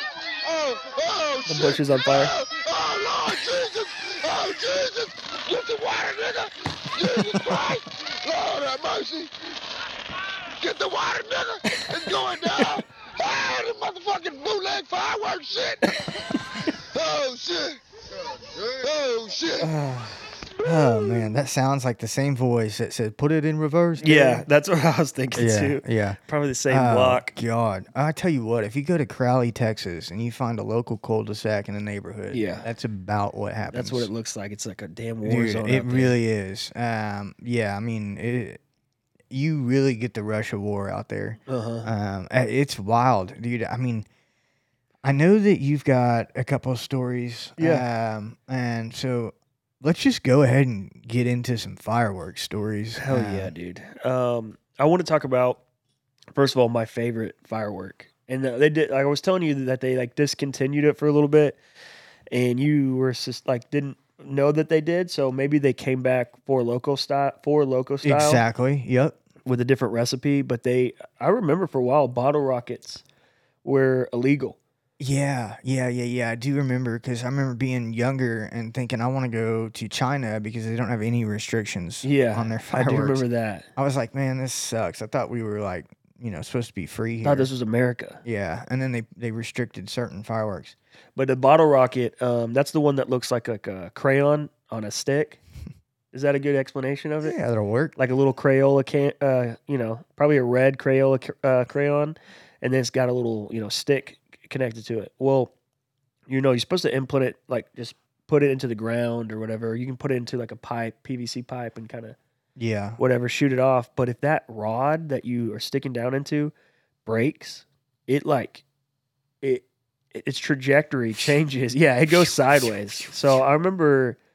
Oh, oh, The shit. bush is on fire. Oh, oh, Lord Jesus. Oh, Jesus. Get the water, nigga. Jesus Christ. Lord have mercy. Get the water, nigga. It's going down. Oh, the motherfucking bootleg fireworks shit. Oh, shit. Oh, Uh, shit. Oh man, that sounds like the same voice that said, "Put it in reverse." dude." Yeah, that's what I was thinking yeah, too. yeah. Probably the same Oh, block. God, I tell you what, if you go to Crowley, Texas, and you find a local cul-de-sac in the neighborhood, Yeah. that's about what happens. That's what it looks like. It's like a damn war Oh, Dude, zone. it out there. really is. Um, yeah, I mean, it, you really get the rush of war out there. Uh-huh. Um, uh, it's wild, dude. I mean, I know that you've got a couple of stories. Yeah. Um, and so let's just go ahead and get into some fireworks stories. Hell Um, yeah, dude. Um, I want to talk about first of all my favorite firework, and uh, they did. Like I was telling you that they like discontinued it for a little bit, and you were just like didn't know that they did. So maybe they came back for local style, for local style Exactly. Yep. with a different recipe. But they, I remember for a while, bottle rockets were illegal. Yeah, yeah, yeah, yeah. I do remember because I remember being younger and thinking I want to go to China because they don't have any restrictions Yeah, on their I fireworks. do remember that. I was like, man, this sucks. I thought we were like, you know, supposed to be free here. Thought this was America, yeah, and then they they restricted certain fireworks. but the bottle rocket, um, that's the one that looks like like a crayon on a stick. Is that a good explanation of it? Yeah, that'll work. like a little Crayola can, uh, you know, probably a red Crayola c- uh, crayon, and then it's got a little, you know, stick c- connected to it. Well, you know, you're supposed to input it like just put it into the ground or whatever. You can put it into like a pipe, PVC pipe, and kind of Yeah. whatever, shoot it off. But if that rod that you are sticking down into breaks, it like it its trajectory changes. Yeah, it goes sideways. So I remember